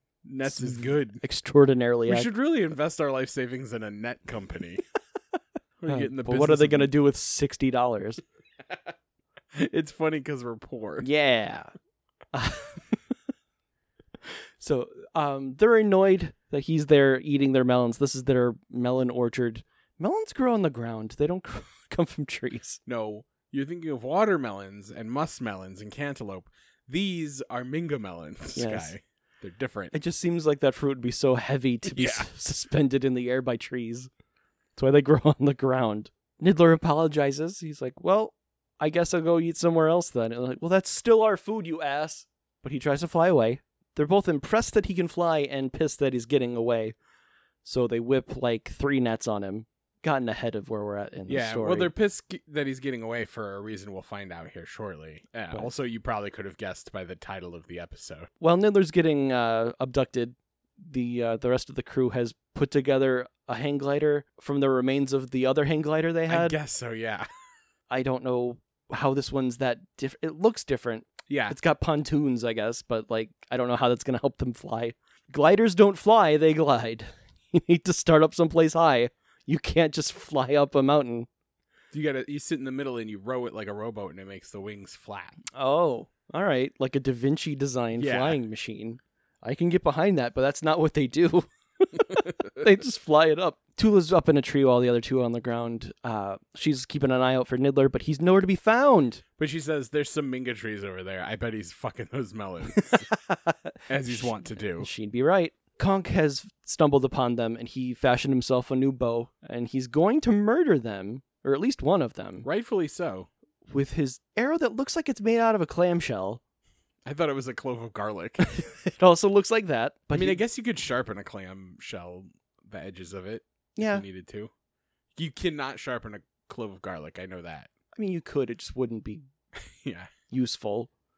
nets is good. extraordinarily. We ac- should really invest our life savings in a net company. We're Uh, getting the but what are business they of- going to do with sixty dollars? It's funny because we're poor. yeah. so um, they're annoyed that he's there eating their melons. This is their melon orchard. Melons grow on the ground. They don't grow- come from trees. No, you're thinking of watermelons and muskmelons and cantaloupe. These are minga melons, Yes. Sky. They're different. It just seems like that fruit would be so heavy to be Yeah. s- suspended in the air by trees. That's why they grow on the ground. Niddler apologizes. He's like, "Well, I guess I'll go eat somewhere else then." And they're like, "Well, that's still our food, you ass." But he tries to fly away. They're both impressed that he can fly and pissed that he's getting away. So they whip like three nets on him. Gotten ahead of where we're at in the Yeah, story. well, they're pissed g- that he's getting away for a reason we'll find out here shortly. Yeah, But- Also, you probably could have guessed by the title of the episode. While Niddler's getting uh, abducted, the uh, the rest of the crew has put together a hang glider from the remains of the other hang glider they I had. guess so, yeah. I don't know how this one's that different. It looks different. Yeah, It's got pontoons, I guess, but like I don't know how that's gonna help them fly. Gliders don't fly; they glide. You need to start up someplace high. You can't just fly up a mountain. you gotta you sit in the middle and you row it like a rowboat, and it makes the wings flat. Oh, all right, like a Da Vinci designed Yeah. flying machine. I can get behind that, but that's not what they do. they just fly it up. Tula's up in a tree while the other two are on the ground. Uh, she's keeping an eye out for Niddler, but he's nowhere to be found. But she says there's some minga trees over there. I bet he's fucking those melons, as he's wont to do. She'd be right. Conk has stumbled upon them and he fashioned himself a new bow and he's going to murder them, or at least one of them, Rightfully so. with his arrow that looks like it's made out of a clamshell. I thought it was a clove of garlic. It also looks like that. But I mean, he- I guess you could sharpen a clam shell, the edges of it, yeah. if you needed to. You cannot sharpen a clove of garlic. I know that. I mean, you could. It just wouldn't be Yeah. useful.